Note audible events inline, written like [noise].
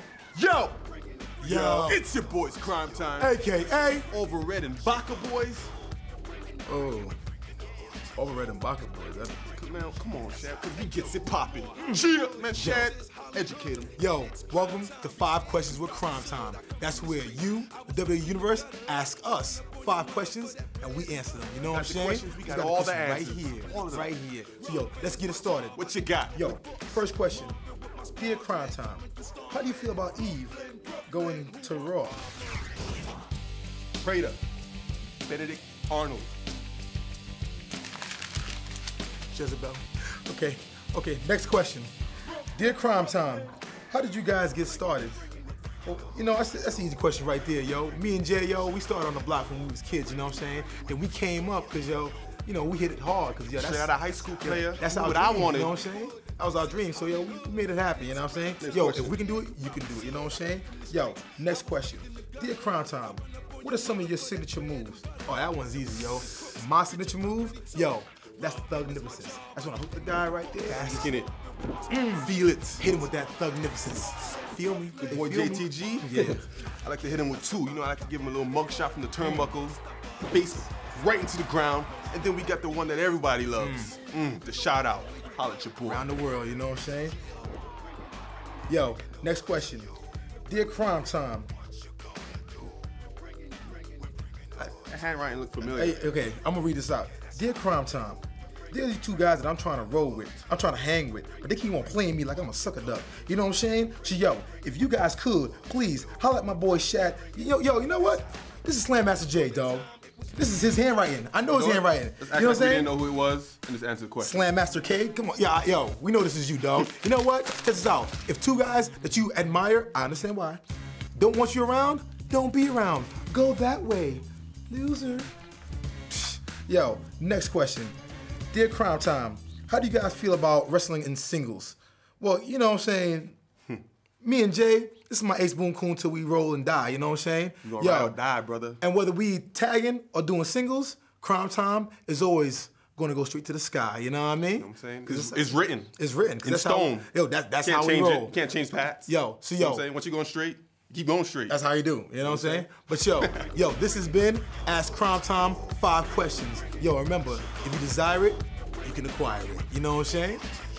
yo, yo, Yo. It's your boys, Cryme Tyme. AKA. Over Red and Baca Boys. Oh. Overred and Baca boys. That's... Man, come on, Shad, because he gets it popping. Mm. Cheer, man, Shad. Educate him. Yo, welcome to Five Questions with Cryme Tyme. That's where you, the W Universe, ask us five questions and we answer them. You know what I'm Got saying? questions, we got the all the answers. right here. All of them. right here. So yo, let's get it started. What you got? Yo, first question. Dear Cryme Tyme, how do you feel about Eve going to Raw? Prater. Benedict Arnold. Jezebel. Okay, okay, next question. Dear Cryme Tyme, how did you guys get started? Well, you know, that's, that's an easy question right there, yo. Me and Jay, yo, we started on the block when we was kids, you know what I'm saying? Then we came up because, yo, you know, we hit it hard because, yo, that's... Straight out of high school yeah, player. that's Who our what dream, I wanted. You know what I'm saying? That was our dream. So, yo, we made it happen, you know what I'm saying? Next yo, question. if we can do it, you can do it, you know what I'm saying? Yo, next question. Dear Cryme Tyme, what are some of your signature moves? Oh, that one's easy, yo. My signature move, yo, that's thugnificence. That's when I hook the guy right there. Bask in it. Feel it. Hit him with that thugnificence. Feel me? Your boy Feel me? JTG. Yeah. [laughs] I like to hit him with two. You know, I like to give him a little mug shot from the turnbuckles, face right into the ground, and then we got the one that everybody loves. Mm, the shout out. Holla at your boy. Around the world, you know what I'm saying? Yo, next question. Dear Cryme Tyme. That handwriting look familiar. Hey, okay, I'm gonna read this out. Dear Cryme Tyme. There's these two guys that I'm trying to roll with. I'm trying to hang with. But they keep on playing me like I'm a sucker duck. You know what I'm saying? So yo, if you guys could, please holler at my boy Shad. Yo, yo, you know what? This is Slam Master J, dog. This is his handwriting. I know his handwriting. You know what I'm we saying? didn't know who it was and just answer the question. Slam Master K, come on. Yeah, yo, we know this is you, dog. You know what? Check this out. If two guys that you admire, I understand why, don't want you around, don't be around. Go that way. Loser. Psh. Yo, next question. Dear Cryme Tyme, how do you guys feel about wrestling in singles? Well, you know what I'm saying? Me and Jay, this is my ace boom coon till we roll and die, you know what I'm saying? You gonna or die, brother. And whether we tagging or doing singles, Cryme Tyme is always going to go straight to the sky. You know what I mean? You know what I'm saying? 'Cause It's, it's written. It's written. In that's how- stone. yo, that, that's Can't how we change roll. it. Can't change paths. Yo, so You know yo. what I'm saying? Once you're going straight, keep going straight. That's how you do. You know what I'm saying? But yo, [laughs] yo, this has been Ask Cryme Tyme. Five questions. Yo, remember, if you desire it, you can acquire it. You know what I'm saying?